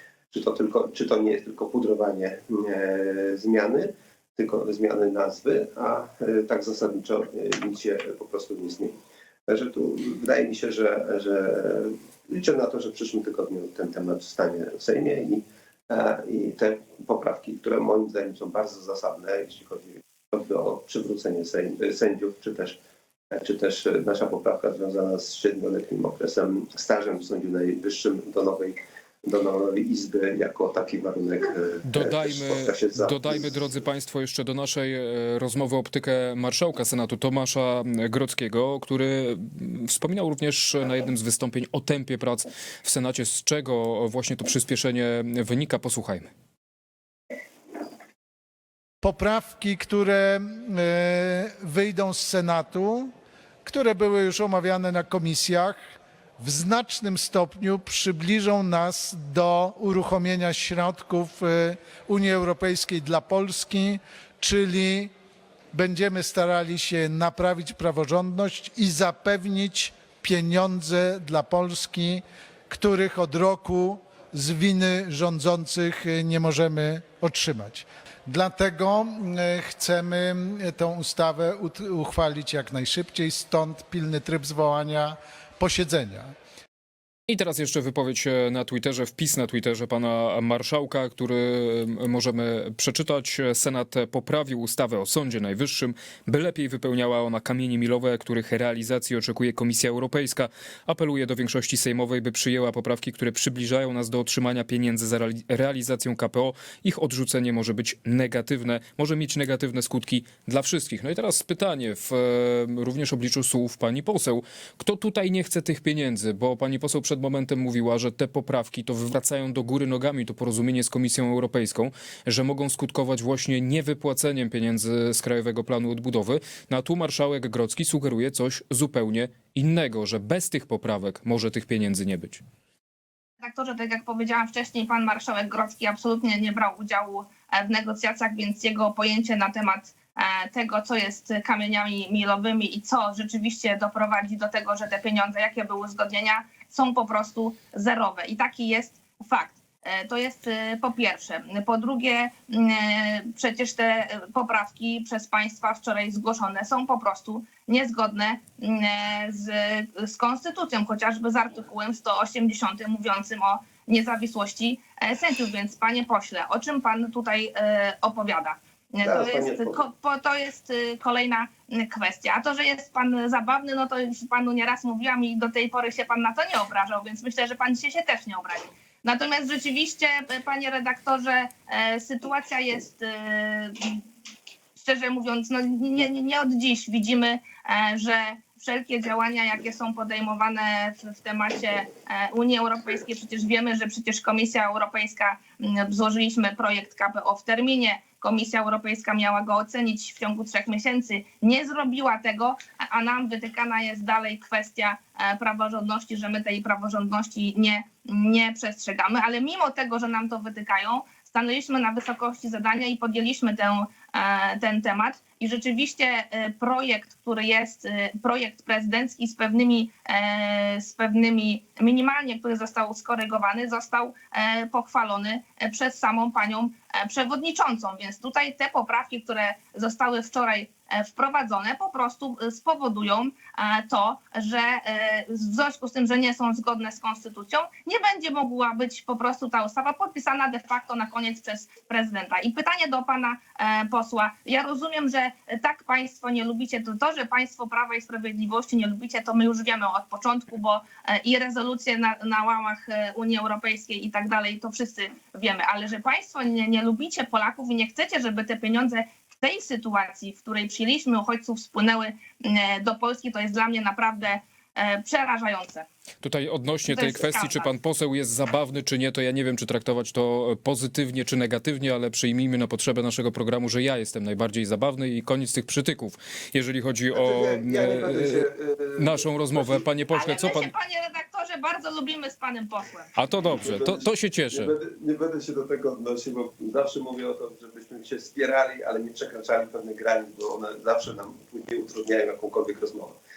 czy to, tylko, czy to nie jest tylko pudrowanie e, zmiany, tylko zmiany nazwy, a e, tak zasadniczo e, nic się po prostu nie zmieni. Także tu wydaje mi się, że, że liczę na to, że w przyszłym tygodniu ten temat stanie w Sejmie i, e, i te poprawki, które moim zdaniem są bardzo zasadne, jeśli chodzi o przywrócenie sęd- sędziów, czy też czy też nasza poprawka związana z siedmioletnim okresem stażem w Sądzie Najwyższym do nowej, do nowej izby jako taki warunek e, Dodajmy, za- dodajmy, drodzy Państwo, jeszcze do naszej e, rozmowy optykę marszałka Senatu Tomasza Grodzkiego, który mm, wspominał również na jednym z wystąpień o tempie prac w Senacie, z czego właśnie to przyspieszenie wynika. Posłuchajmy. poprawki, które e, wyjdą z Senatu, które były już omawiane na komisjach, w znacznym stopniu przybliżą nas do uruchomienia środków e, Unii Europejskiej dla Polski, czyli będziemy starali się naprawić praworządność i zapewnić pieniądze dla Polski, których od roku z winy rządzących e, nie możemy otrzymać. Dlatego e, chcemy tę ustawę uchwalić jak najszybciej, stąd pilny tryb zwołania posiedzenia. I teraz jeszcze wypowiedź e, na Twitterze, wpis na Twitterze pana marszałka, który możemy przeczytać. Senat poprawił ustawę o Sądzie Najwyższym, by lepiej wypełniała ona kamienie milowe, których realizacji oczekuje Komisja Europejska. Apeluje do większości sejmowej, by przyjęła poprawki, które przybliżają nas do otrzymania pieniędzy za reali- realizacją KPO. Ich odrzucenie może być negatywne, może mieć negatywne skutki dla wszystkich. No i teraz pytanie w e, również obliczu słów pani poseł. Kto tutaj nie chce tych pieniędzy? Bo pani poseł przed momentem mówiła, że te poprawki to wywracają do góry nogami to porozumienie z Komisją Europejską, że mogą skutkować właśnie niewypłaceniem pieniędzy z Krajowego Planu Odbudowy. No tu marszałek Grodzki sugeruje coś zupełnie innego, że bez tych poprawek może tych pieniędzy nie być. redaktorze, tak jak powiedziałam wcześniej, pan marszałek Grodzki absolutnie nie brał udziału e, w negocjacjach, więc jego pojęcie na temat e, tego, co jest kamieniami milowymi i co rzeczywiście doprowadzi do tego, że te pieniądze, jakie były uzgodnienia, są po prostu zerowe. I taki jest fakt. E, To jest e, po pierwsze. Po drugie, e, przecież te poprawki przez Państwa wczoraj zgłoszone są po prostu niezgodne z, z konstytucją, chociażby z artykułem 180 mówiącym o niezawisłości sędziów. Więc panie pośle, o czym pan tutaj opowiada? E, Zaraz To pani jest, ko, po, to jest y, kolejna y, kwestia. A to, że jest pan zabawny, no to już panu nieraz mówiłam i do tej pory się pan na to nie obrażał, więc myślę, że pan dzisiaj się też nie obrazi. Natomiast rzeczywiście, y, panie redaktorze, e, sytuacja jest, y, szczerze mówiąc, no nie, nie, nie od dziś widzimy, e, że wszelkie działania, jakie są podejmowane w, w temacie e, Unii Europejskiej, przecież wiemy, że przecież Komisja Europejska, m, złożyliśmy projekt KPO w terminie, Komisja Europejska miała go ocenić w ciągu trzech miesięcy, nie zrobiła tego, a- nam wytykana jest dalej kwestia e, praworządności, że my tej praworządności nie, nie przestrzegamy, ale mimo tego, że nam to wytykają, stanęliśmy na wysokości zadania i podjęliśmy tę, ten temat. I rzeczywiście e, projekt, który jest, e, projekt prezydencki z pewnymi, e, z pewnymi minimalnie, który został skorygowany, został e, pochwalony e, przez samą panią e, przewodniczącą. Więc tutaj te poprawki, które zostały wczoraj e, wprowadzone, po prostu e, spowodują e, to, że e, w związku z tym, że nie są zgodne z konstytucją, nie będzie mogła być po prostu ta ustawa podpisana de facto na koniec przez prezydenta. I pytanie do pana e, posła. Ja rozumiem, że tak państwo nie lubicie, to to, że państwo Prawa i Sprawiedliwości nie lubicie, to my już wiemy od początku, bo e, i rezolucje na, na łamach e, Unii Europejskiej i tak dalej, to wszyscy wiemy, ale że państwo nie, nie lubicie Polaków i nie chcecie, żeby te pieniądze w tej sytuacji, w której przyjęliśmy uchodźców, spłynęły e, do Polski, to jest dla mnie naprawdę przerażające. Tutaj odnośnie tej kwestii, czy pan poseł jest zabawny, czy nie, to ja nie wiem, czy traktować to pozytywnie, czy negatywnie, ale przyjmijmy na potrzebę naszego programu, że ja jestem najbardziej zabawny i koniec tych przytyków, jeżeli chodzi o Znaczy, ja, ja nie będę się, e, e, naszą rozmowę. Panie pośle, ale co pan... się, panie redaktorze, bardzo lubimy z panem posłem. A to dobrze, to, to się cieszę. Nie będę, nie będę się do tego odnosił, bo zawsze mówię o tym, żebyśmy się wspierali, ale nie przekraczali pewnych granic, bo one zawsze nam później utrudniają jakąkolwiek rozmowę.